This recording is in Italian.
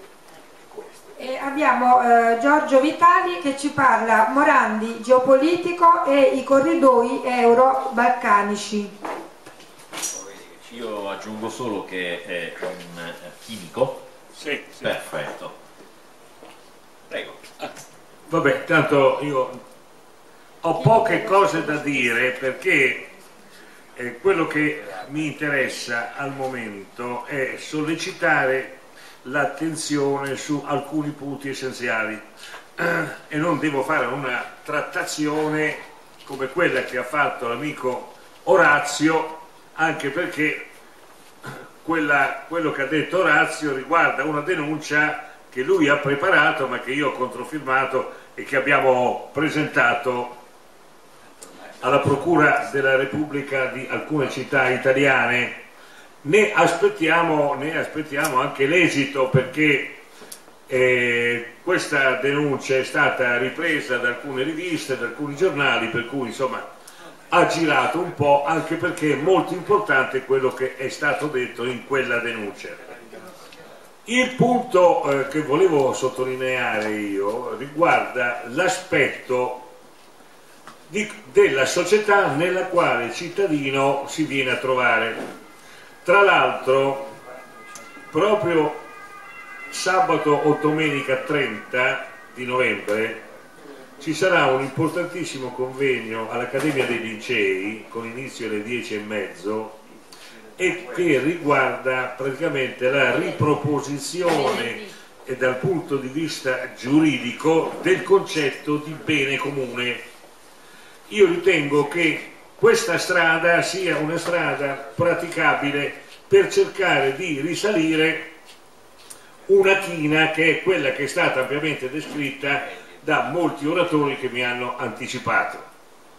E abbiamo eh, Giorgio Vitali che ci parla Morandi, geopolitico e i corridoi euro-balcanici. Io aggiungo solo che è un chimico. Sì, sì. Perfetto. Prego. Vabbè, tanto io ho poche cose da dire perché eh, quello che mi interessa al momento è sollecitare l'attenzione su alcuni punti essenziali. E non devo fare una trattazione come quella che ha fatto l'amico Orazio anche perché quella, quello che ha detto Orazio riguarda una denuncia che lui ha preparato ma che io ho controfirmato e che abbiamo presentato alla Procura della Repubblica di alcune città italiane. Ne aspettiamo, ne aspettiamo anche l'esito perché eh, questa denuncia è stata ripresa da alcune riviste, da alcuni giornali, per cui insomma ha girato un po' anche perché è molto importante quello che è stato detto in quella denuncia. Il punto eh, che volevo sottolineare io riguarda l'aspetto della società nella quale il cittadino si viene a trovare. Tra l'altro, proprio sabato o domenica 30 di novembre ci sarà un importantissimo convegno all'Accademia dei Lincei con inizio alle 10 e mezzo e che riguarda praticamente la riproposizione e dal punto di vista giuridico del concetto di bene comune. Io ritengo che questa strada sia una strada praticabile per cercare di risalire una china che è quella che è stata ampiamente descritta da molti oratori che mi hanno anticipato.